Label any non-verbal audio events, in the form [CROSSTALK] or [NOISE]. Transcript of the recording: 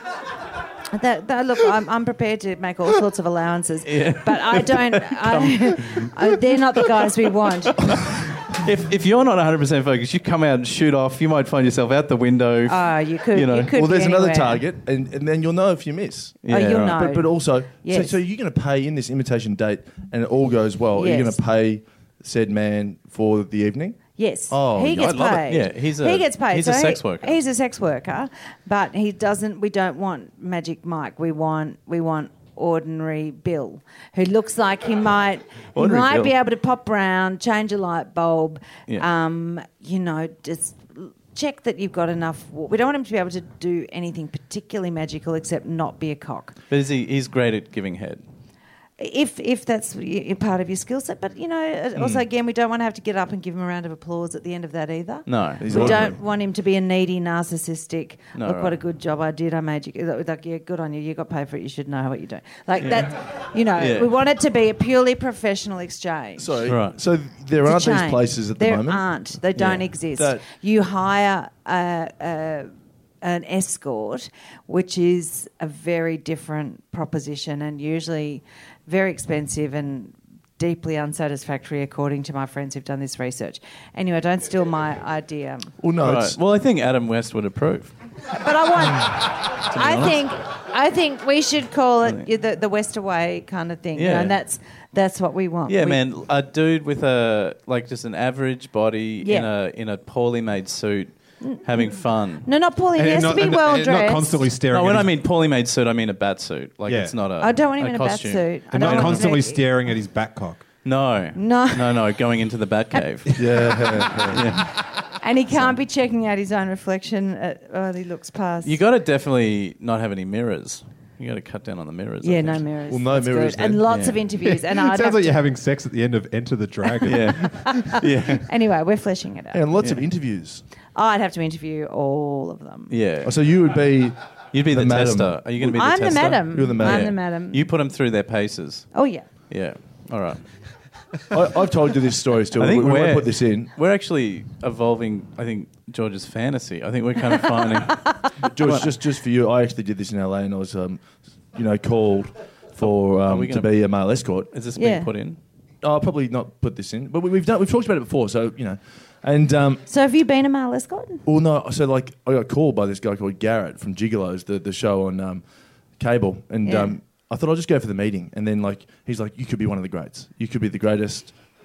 That, that- look, I'm, I'm prepared to make all [LAUGHS] sorts of allowances, but I don't. I, [LAUGHS] I, they're not the guys [LAUGHS] we want. Oh, If, if you're not 100% focused, you come out and shoot off, you might find yourself out the window. Oh, you could. You You know. could well, there's be another anywhere. target, and, and then you'll know if you miss. oh, Yeah, you'll right. know. But, but also, Yes. so, so you're going to pay in this invitation date, and it all goes well. Are you going Yes. to pay said man for the evening? Yes. Oh, he yeah, gets I love paid. it. Yeah, he's a- he gets paid. he's a So he- sex worker. He's a sex worker, but he doesn't. We don't want Magic Mike. We want we want ordinary Bill, who looks [SIGHS] like he might he Ordinary might Bill. be able to pop round, change a light bulb. Yeah. Um, you know, just l- check that you've got enough. wa- We don't want him to be able to do anything particularly magical except not be a cock But is he, he's great at giving head. if if that's y- y- part of your skill set. But you know, Hmm. uh, also again, we don't want to have to get up and give him a round of applause at the end of that either. No. we He's don't want him to be a needy, narcissistic. No, Look what a right. good job I did. I made you uh, like yeah, good on you. You got paid for it. You should know what you're doing. Like that, you know. Yeah. We want it to be a purely professional exchange. So, Right. so there It's a aren't these change. places at the there moment. aren't. They don't Yeah. exist. That- you hire a, a, an escort, which is a very different proposition and usually very expensive and deeply unsatisfactory, according to my friends who've done this research. Anyway, don't steal my idea. Well, no, Right. it's, Well, I think Adam West would approve. But I [LAUGHS] want. I think. I think we should call it the, the West Away kind of thing, you know, Yeah. and that's that's what we want. Yeah, We- man, a dude with a like just an average body Yeah. Mm-hmm. in a in a poorly made suit, having fun. No, not Pauline. He has to be and well and not dressed. constantly staring. No, when at I his, mean poorly made suit, I mean a bat suit. Like Yeah. it's not a. I don't want him in a bat costume. suit. I and don't not want him constantly to- staring at his back [LAUGHS] cock. No, No. [LAUGHS] no, no. Going into the bat [LAUGHS] cave. And he can't be checking out his own reflection at, while he looks past. you got to definitely not have any mirrors. You got to cut down on the mirrors. I yeah, think. no mirrors. Well, no That's mirrors good. and then. lots Yeah. of [LAUGHS] interviews. And I'd it have [LAUGHS] sounds like to- you're having sex at the end of Enter the Dragon. [LAUGHS] Yeah, yeah, anyway, we're fleshing it out. and lots of interviews. I'd have to interview all of them. yeah. Oh, So you would be You'd be the, The madam. tester. Are you going to be the I'm the tester? madam. You're the madam. I'm Yeah. the madam. You put them through their paces. oh yeah. Yeah. All right. I, I've told you this story still. I think we, we we're- won't put [LAUGHS] this in. We're actually evolving. I think George's fantasy. I think we're kind of [LAUGHS] finding. George, just just for you, I actually did this in LA, and I was, um, you know, called for um, we to gonna- be a male escort. Is this Yeah. being put in? I'll probably not put this in, but we, we've done we've talked about it before, so you know, and um, So have you been a male escort? well, no, so like I got called by this guy called Garrett from Gigolos, the the show on um, cable, and Yeah. um, I thought I'll just go for the meeting, and then like he's like, you could be one of the greats, you could be the greatest